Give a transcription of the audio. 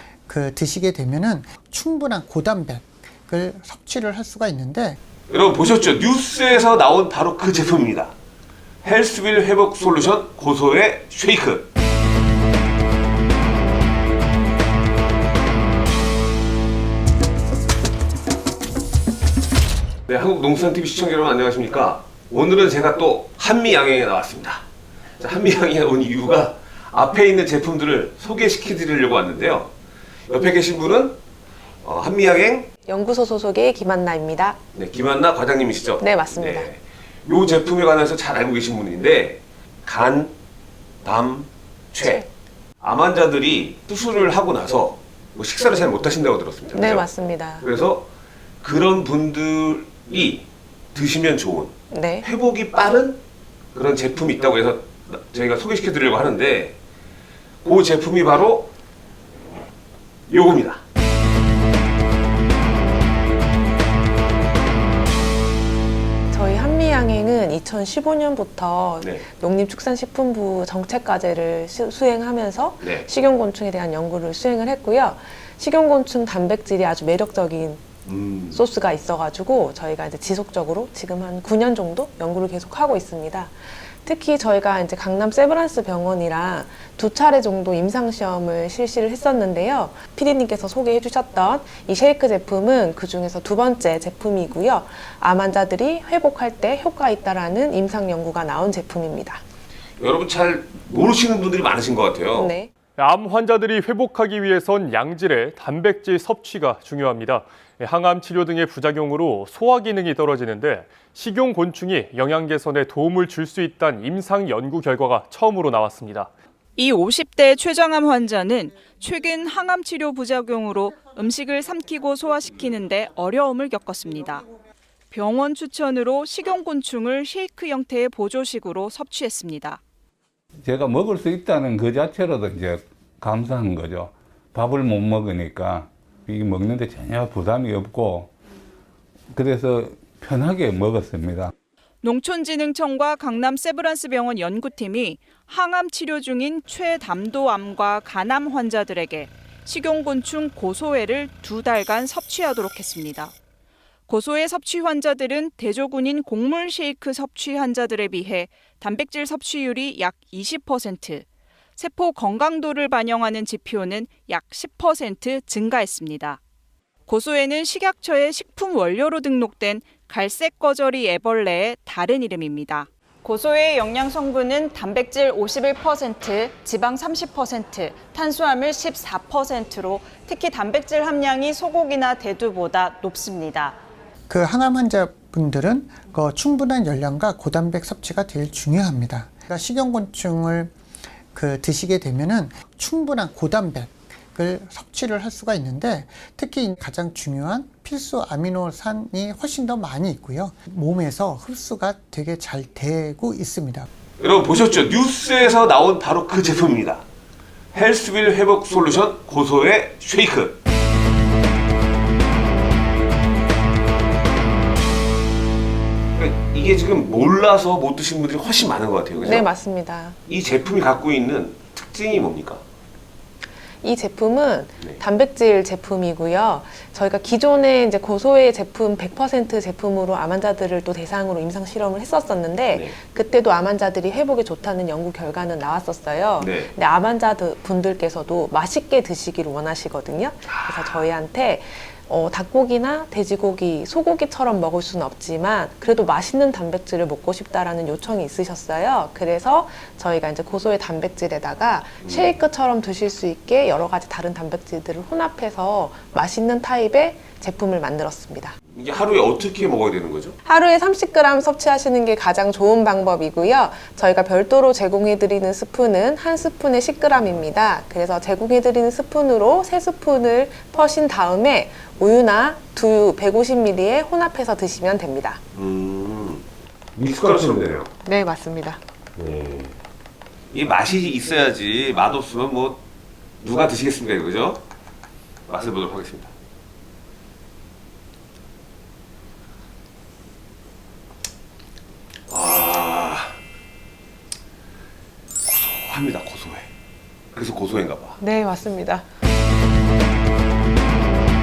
그 드시게 되면은 충분한 고단백을 섭취를 할 수가 있는데 여러분 보셨죠? 뉴스에서 나온 바로 그 제품입니다. 헬스빌 회복 솔루션 고소의 쉐이크. 네, 한국 농수산 TV 시청자 여러분 안녕하십니까? 오늘은 제가 또 한미 양행에 나왔습니다. 자, 한미 양행에 온 이유가 앞에 있는 제품들을 소개시켜 드리려고 왔는데요. 옆에 계신 분은 어, 한미 양행 연구소 소속의 김한나입니다. 네, 김한나 과장님이시죠? 네, 맞습니다. 이 제품에 관해서 잘 알고 계신 분인데 간, 담, 최. 최. 암 환자들이 수술을 하고 나서 뭐 식사를 잘 못 하신다고 들었습니다. 네, 그죠? 맞습니다. 그래서 그런 분들 이 드시면 좋은 네. 회복이 빠른 그런 제품이 있다고 해서 저희가 소개시켜 드리려고 하는데 그 제품이 바로 요겁니다. 저희 한미양행은 2015년부터 네. 농림축산식품부 정책과제를 시- 수행하면서 네. 식용곤충에 대한 연구를 수행을 했고요. 식용곤충 단백질이 아주 매력적인 음. 소스가 있어가지고 저희가 이제 지속적으로 지금 한 9년 정도 연구를 계속 하고 있습니다. 특히 저희가 이제 강남 세브란스 병원이랑 두 차례 정도 임상 시험을 실시를 했었는데요. 피디님께서 소개해 주셨던 이 쉐이크 제품은 그 중에서 두 번째 제품이고요. 암 환자들이 회복할 때 효과 있다라는 임상 연구가 나온 제품입니다. 여러분 잘 모르시는 분들이 많으신 것 같아요. 네. 암 환자들이 회복하기 위해선 양질의 단백질 섭취가 중요합니다. 항암 치료 등의 부작용으로 소화 기능이 떨어지는데 식용 곤충이 영양 개선에 도움을 줄 수 있다는 임상 연구 결과가 처음으로 나왔습니다. 이 50대 췌장암 환자는 최근 항암 치료 부작용으로 음식을 삼키고 소화시키는데 어려움을 겪었습니다. 병원 추천으로 식용곤충을 쉐이크 형태의 보조식으로 섭취했습니다. 제가 먹을 수 있다는 그 자체로도 이제 감사한 거죠. 밥을 못 먹으니까 이 먹는데 전혀 부담이 없고 그래서 편하게 먹었습니다. 농촌진흥청과 강남 세브란스 병원 연구팀이 항암 치료 중인 최담도암과 간암 환자들에게 식용곤충 고소해를 두 달간 섭취하도록 했습니다. 고소해 섭취 환자들은 대조군인 곡물 쉐이크 섭취 환자들에 비해 단백질 섭취율이 약 20%, 세포 건강도를 반영하는 지표는 약 10% 증가했습니다. 고소해는 식약처의 식품 원료로 등록된 갈색 거저리 애벌레의 다른 이름입니다. 고소해의 영양 성분은 단백질 51%, 지방 30%, 탄수화물 14%로 특히 단백질 함량이 소고기나 대두보다 높습니다. 그 항암 환자분들은 그 충분한 열량과 고단백 섭취가 제일 중요합니다. 그러니까 식용곤충을 그 드시게 되면은 충분한 고단백을 섭취를 할 수가 있는데 특히 가장 중요한 필수 아미노산이 훨씬 더 많이 있고요. 몸에서 흡수가 되게 잘 되고 있습니다. 여러분 보셨죠? 뉴스에서 나온 바로 그 제품입니다. 헬스빌 회복 솔루션 고소의 쉐이크. 그러니까 이게 지금 몰라서 못 드신 분들이 훨씬 많은 것 같아요. 그죠? 네, 맞습니다. 이 제품이 갖고 있는 특징이 뭡니까? 이 제품은 네. 단백질 제품이고요. 저희가 기존에 이제 고소의 제품 100% 제품으로 암 환자들을 또 대상으로 임상 실험을 했었었는데 네. 그때도 암 환자들이 회복에 좋다는 연구 결과는 나왔었어요. 네. 근데 암 환자 분들께서도 맛있게 드시기를 원하시거든요. 그래서 저희한테 어, 닭고기나 돼지고기, 소고기처럼 먹을 수는 없지만 그래도 맛있는 단백질을 먹고 싶다라는 요청이 있으셨어요. 그래서 저희가 이제 고소의 단백질에다가 쉐이크처럼 드실 수 있게 여러 가지 다른 단백질들을 혼합해서 맛있는 타입의 제품을 만들었습니다. 이게 하루에 어떻게 먹어야 되는 거죠? 하루에 30g 섭취하시는 게 가장 좋은 방법이고요. 저희가 별도로 제공해드리는 스푼은 한 스푼에 10g입니다. 그래서 제공해드리는 스푼으로 세 스푼을 퍼신 다음에 우유나 두유 150ml에 혼합해서 드시면 됩니다. 음, 미숫가루처럼 되네요. 네, 맞습니다. 네. 이 맛이 있어야지 맛 없으면 뭐 누가 드시겠습니까, 이거, 그죠? 맛을 보도록 하겠습니다. 고소인가 봐. 네, 맞습니다.